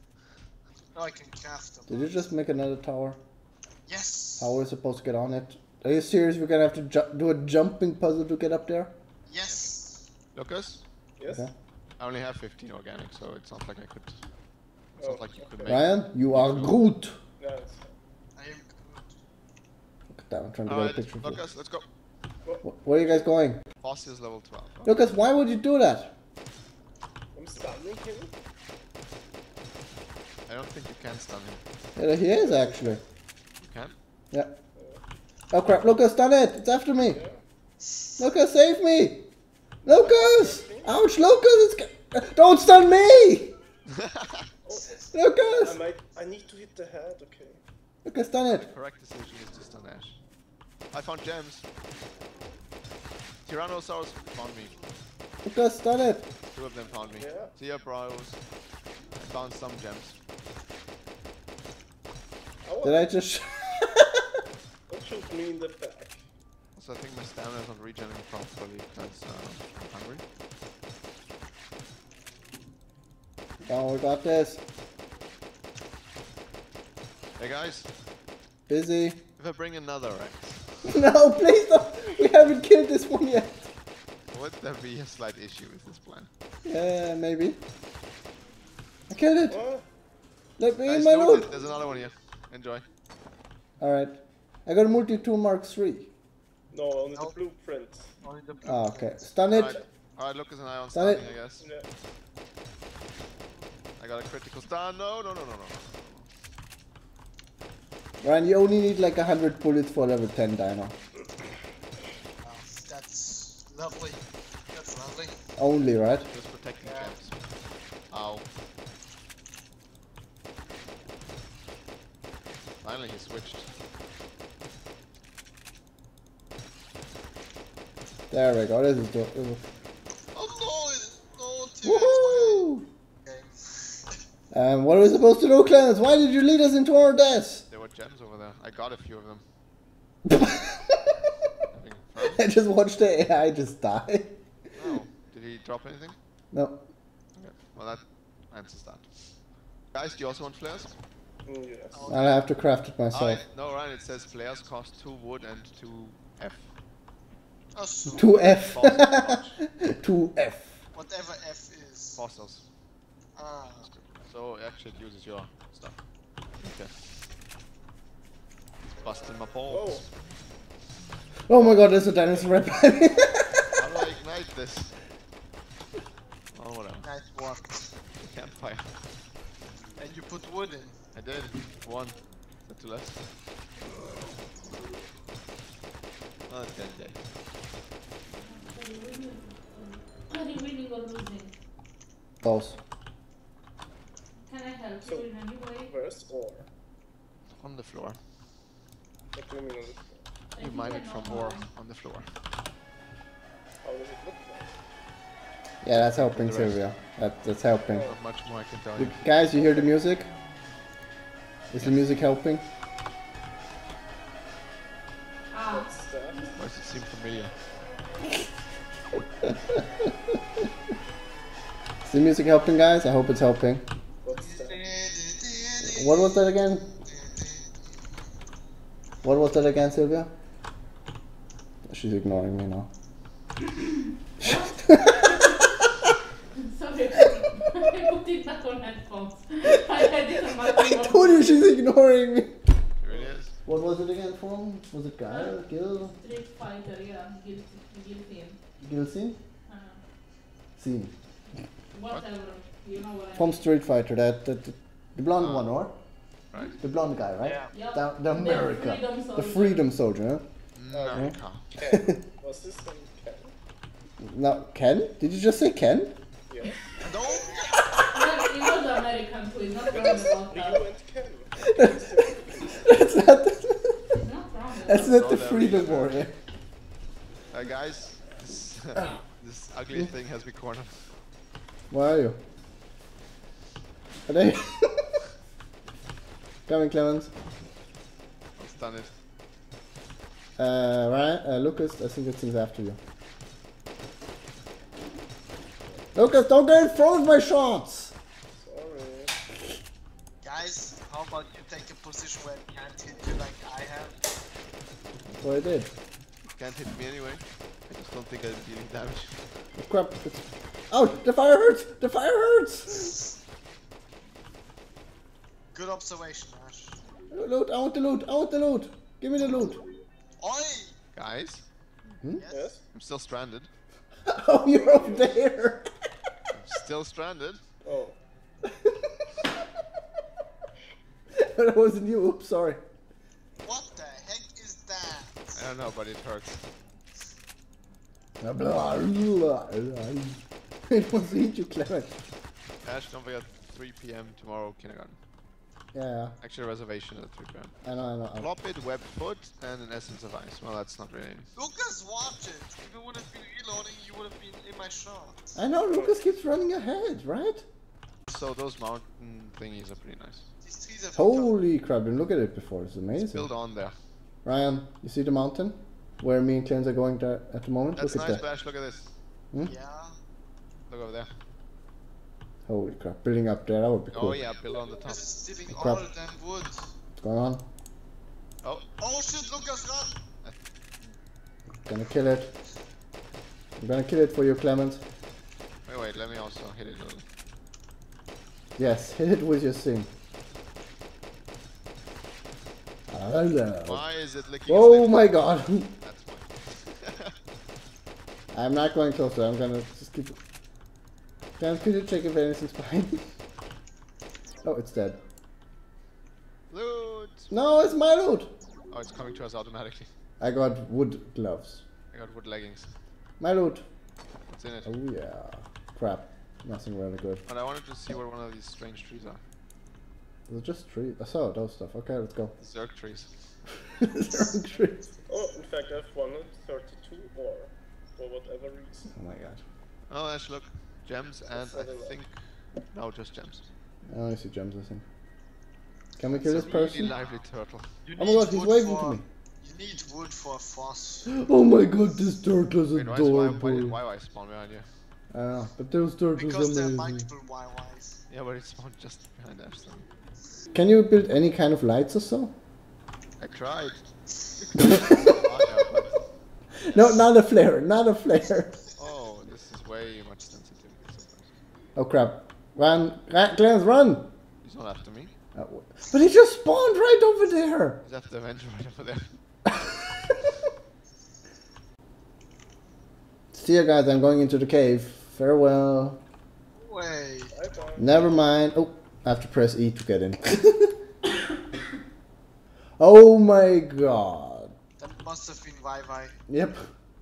Oh, I can craft them. Did you just make another tower? Yes! How are we supposed to get on it? Are you serious? We're gonna have to ju- do a jumping puzzle to get up there? Yes! Lucas, Yes? Okay. I only have 15 organic, so it's not like I could. It's Oh, not like you could make. Ryan, you are Groot. Yeah, it's I am good. Look at that. I'm trying to Alright, get a picture of you. Lucas, let's go. Where are you guys going? Boss is level 12. Oh, Lucas, why would you do that? I'm stunning him. I don't think you can stun him. Yeah, he is actually. You can? Yeah. Oh crap, Lucas, done it! It's after me! Yeah. Lucas, save me! Lucas! Ouch, Lucas! It's Don't stun me! I Lucas! might. I need to hit the head. Okay. Lucas, done it! Correct decision is to stun Ash. I found gems. Tyrannosaurus found me. Lucas, done it! Two of them found me. Yeah. See ya, bros. I found some gems. Oh, Did I just. Don't shoot me in the back. Also, I think my stamina is not regenerating properly because uh, I'm hungry. oh, we got this. Hey guys, Busy. if I bring another Rex, No, please don't! We haven't killed this one yet! would there be a slight issue with this plan? Yeah, maybe. I killed it! Oh, Let me in my loot loot! it. There's another one here. Enjoy. Alright. I got a multi 2 Mark 3. no, only Nope. the blueprint. Only the Oh, okay. Stun it! Alright, alright, Lucas and I on Stun it. stunning, I guess. Yeah. I got a critical stun. No, no, no, no, no. Ryan, you only need like 100 bullets for level 10 dino. Oh, that's lovely. That's lovely. Only, right? Just protecting Yeah. gems. Ow. Finally, he switched. There we go. This is the. This is... Oh no! No, Woohoo! Okay. Um, what are we supposed to do, Clarence? Why did you lead us into our death? There were gems over there. I got a few of them. I just watched the AI just die. No. Did he drop anything? No. Okay. Well, that answers that. Guys, do you also want flares? Mm, yes. I'll have to craft it Oh, myself. I- no, Ryan, it says flares cost 2 wood and 2 F. Oh, so 2F. Fossils. 2F. whatever F is. Fossils. Ah, So actually it uses your stuff. Okay. It's busting my balls. Oh my god, there's a dinosaur right by me. How do I ignite this? Oh, whatever. nice one. Campfire. And you put wood in. I did. One. Is that Both. Can I help So- you in any way? Where's ore? On the floor. What do you mean on the I You think mine it from know ore on the floor. How does it look like? Yeah, that's helping The rest. Sylvia. That, that's helping. Not much more I can tell You, you. guys, you hear the music? Is the music helping? Ah, Why does it seem familiar? Is the music helping, guys? I hope it's helping. What was that again? What was that again, Sylvia? She's ignoring me now. sorry. I put it back on headphones. I had it on my I told you she's ignoring me. It really. What was it again from? Was it Guile? Gil? Street Fighter, yeah. Guilty, guilty. Gilsing? Uh, Scene. Whatever. You know what I From. Street Fighter, that, that, the blonde Ah. one, or? Right. The blonde guy, right? Yeah. Yep. The, the America. freedom The freedom soldier, huh? America. Ken. Was this one Ken? No, Ken? Did you just say Ken? Yeah. No! No, it was American too. It's not wrong about Ryu that. Ken. That's not, It's not that's not the No, no, freedom warrior. Uh, guys, this, this ugly thing has me cornered. Where are you? Are they? Coming, Clemens. I've done it. Uh, Ryan, uh, Lucas, I think it thing's after you. Lucas, don't get in front of my shots! Sorry. Guys, how about you take a position where it can't hit you like I have? That's what I did. Can't hit me anyway. I just don't think I'm dealing damage. Oh, crap. It's... Oh, the fire hurts! The fire hurts! Good observation, Ash. Loot, I want the loot, I want the loot! Give me the loot! Oi! Guys, hmm? Yes? Yes? I'm still stranded. Oh, you're up there! I'm still stranded. Oh. that wasn't you, oops, sorry. What the heck is that? I don't know, but it hurts. Blah, blah, blah. It wants to hit you, Clement. Ash, don't forget 3 p.m. tomorrow, kindergarten. Yeah, Actually, a reservation at 3 p.m. I know, I know. I know. Flop it, web foot, and an essence of ice. Well, that's not really. Lucas, watch it! If it would have been reloading, you would have been in my shot. I know, Lucas keeps running ahead, right? So those mountain thingies are pretty nice. These trees have Holy crap, didn't look at it before, it's amazing. Build on there. Ryan, you see the mountain? Where me and Clemens are going there at the moment? That's look at nice, that. Bash. Look at this. Hmm? Yeah. Look over there. Holy crap, building up there, that would be oh, cool. Oh yeah, build on the top. This is stealing Crap. all the damn wood. What's going on? Oh, Oh shit, Lucas, run! Gonna kill it. I'm gonna kill it for you, Clement. wait, wait. Let me also hit it a little. Yes, hit it with your thing. Hello. Why is it licking? Oh its my god. That's why. I'm not going closer, I'm gonna just keep... Clement, could you check if anything's behind me? Oh, it's dead. Loot. No, it's my loot! Oh, it's coming to us automatically. I got wood gloves. I got wood leggings. My loot. What's in it? Oh yeah. Crap. Nothing really good. But I wanted to see where one of these strange trees are. It was just trees. I saw those stuff. Okay, let's go. Zerg trees. Wrong tree. Oh, in fact, I've 132 ore. For whatever reason. Oh my god. Oh, Ash, look. Gems and I think... No, just gems. Oh, I only see gems, I think. Can we kill It's this a really person? lively turtle. You Oh my god, he's wood waving for, to me. You need wood for a foss. Oh my god, this turtle's Wait, why, is, why, why did adorable. Spawn behind you? I don't know, but those turtles Because there are are amazing. multiple YYs. Yeah, but it spawned just behind Ash. So. Can you build any kind of lights or so? I tried. Oh, yeah, but- No, not a flare, not a flare. oh, this is way much sensitivity sometimes. Oh crap. Run, run Clarence, run! He's not after me. Uh, but he just spawned right over there! He's after the Avenger right over there. See ya guys, I'm going into the cave. Farewell. Wait. Never mind. Oh, I have to press E to get in. oh my god. That must have been YY. Yep.